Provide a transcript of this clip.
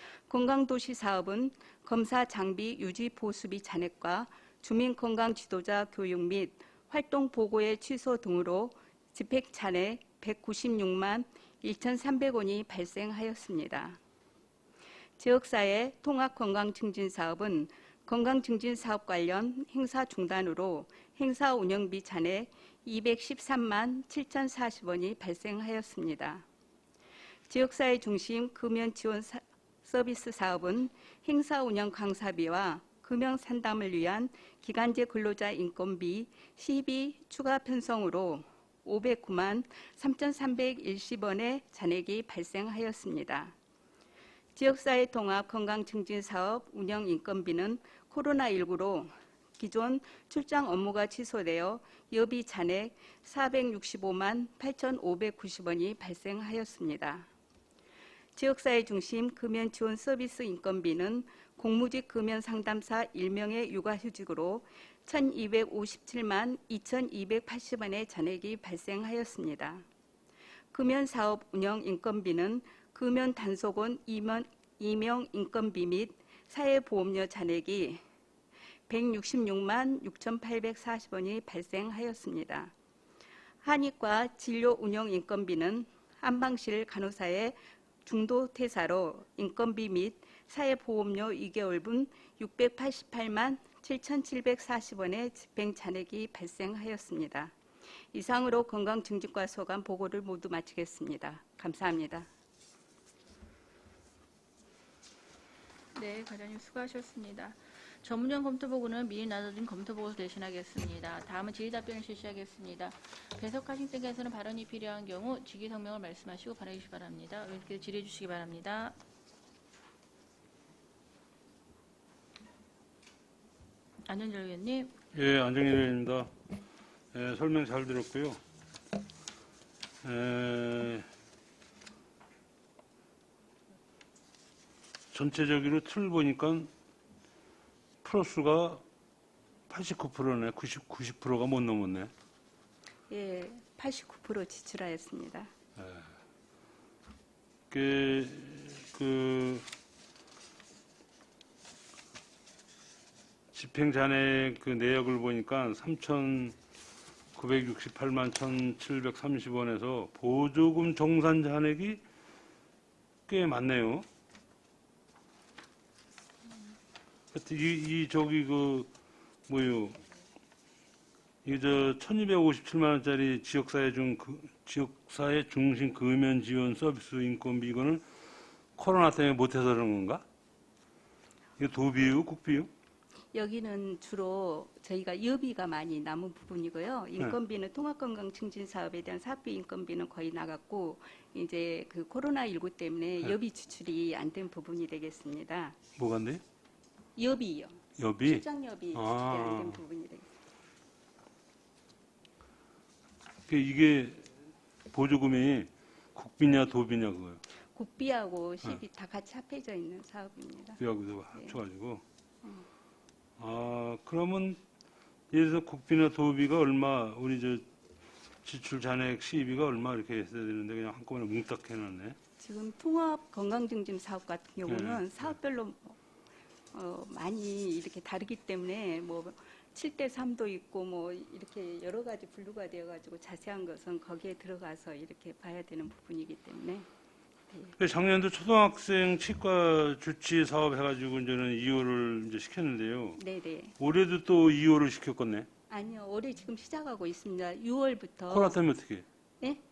건강도시 사업은 검사 장비 유지 보수비 잔액과 주민건강 지도자 교육 및 활동 보고의 취소 등으로 집행 잔액 196만 1,300원이 발생하였습니다. 지역사회 통합 건강 증진 사업은 건강 증진 사업 관련 행사 중단으로 행사 운영비 잔액 213만 7,040원이 발생하였습니다. 지역사회 중심 금연 지원 사- 서비스 사업은 행사 운영 강사비와 금형 상담을 위한 기간제 근로자 인건비 시비 추가 편성으로 509만 3,310원의 잔액이 발생하였습니다. 지역사회 통합 건강 증진 사업 운영 인건비는 코로나19로 기존 출장 업무가 취소되어 여비 잔액 465만 8,590원이 발생하였습니다. 지역사회 중심 금연 지원 서비스 인건비는 공무직 금연 상담사 1명의 육아휴직으로 1,257만 2,280원의 잔액이 발생하였습니다. 금연 사업 운영 인건비는 금연 단속원 2명, 2명 인건비 및 사회보험료 잔액이 166만 6,840원이 발생하였습니다. 한의과 진료 운영 인건비는 한방실 간호사의 중도 퇴사로 인건비 및 사회보험료 2개월분 688만 7,740원의 집행 잔액이 발생하였습니다. 이상으로 건강증진과 소감 보고를 모두 마치겠습니다. 감사합니다. 네, 과장님 수고하셨습니다. 전문용 검토보고는 미리 나눠진 검토보고서 대신하겠습니다. 다음은 질의답변을 실시하겠습니다. 배석하신 땡에서는 발언이 필요한 경우 직위 성명을 말씀하시고 발언해 주시기 바랍니다. 의원님께서 질의해 주시기 바랍니다. 안현절 의원님. 예, 안정일 의원입니다. 예, 설명 잘 들었고요. 에, 전체적으로 틀 보니까 프로수가 89%네, 90, 90%가 못 넘었네. 예, 89% 지출하였습니다. 그, 그, 집행 잔액 그 내역을 보니까 3,968만 1,730원에서 보조금 정산 잔액이 꽤 많네요. 하여튼 이, 이 저기 그 뭐요? 이저 1,257만 원짜리 지역사회 중 그, 지역사회 중심 금연 지원 서비스 인건비 이거는 코로나 때문에 못해서 그런 건가? 이거 도비유, 국비유? 여기는 주로 저희가 여비가 많이 남은 부분이고요. 네. 인건비는 통합건강 증진 사업에 대한 사업비 인건비는 거의 나갔고 이제 그 코로나 19 때문에 네. 여비 지출이 안 된 부분이 되겠습니다. 뭐가 안 돼? 여비요. 여비? 출장 여비 아. 된 부분이 되겠습니다. 그 이게 보조금이 국비냐 도비냐 그거요. 국비하고 네. 시비 다 같이 합해져 있는 사업입니다. 국비하고도 네. 합쳐가지고. 아, 그러면 예를 들어서 국비나 도비가 얼마, 우리 저 지출 잔액 시비가 얼마 이렇게 했어야 되는데 그냥 한꺼번에 뭉딱 해놨네. 지금 통합 건강증진 사업 같은 경우는 네. 사업별로 어, 많이 이렇게 다르기 때문에 뭐 7대 3도 있고 뭐 이렇게 여러 가지 분류가 되어 가지고 자세한 것은 거기에 들어가서 이렇게 봐야 되는 부분이기 때문에 근데 작년도 초등학생 치과 주치 사업 해가지고 이제는 2호를 이제 시켰는데요. 네, 네. 올해도 또 2호를 시켰겠네. 아니요. 올해 지금 시작하고 있습니다. 6월부터 코로나 때문에 어떻게? 네?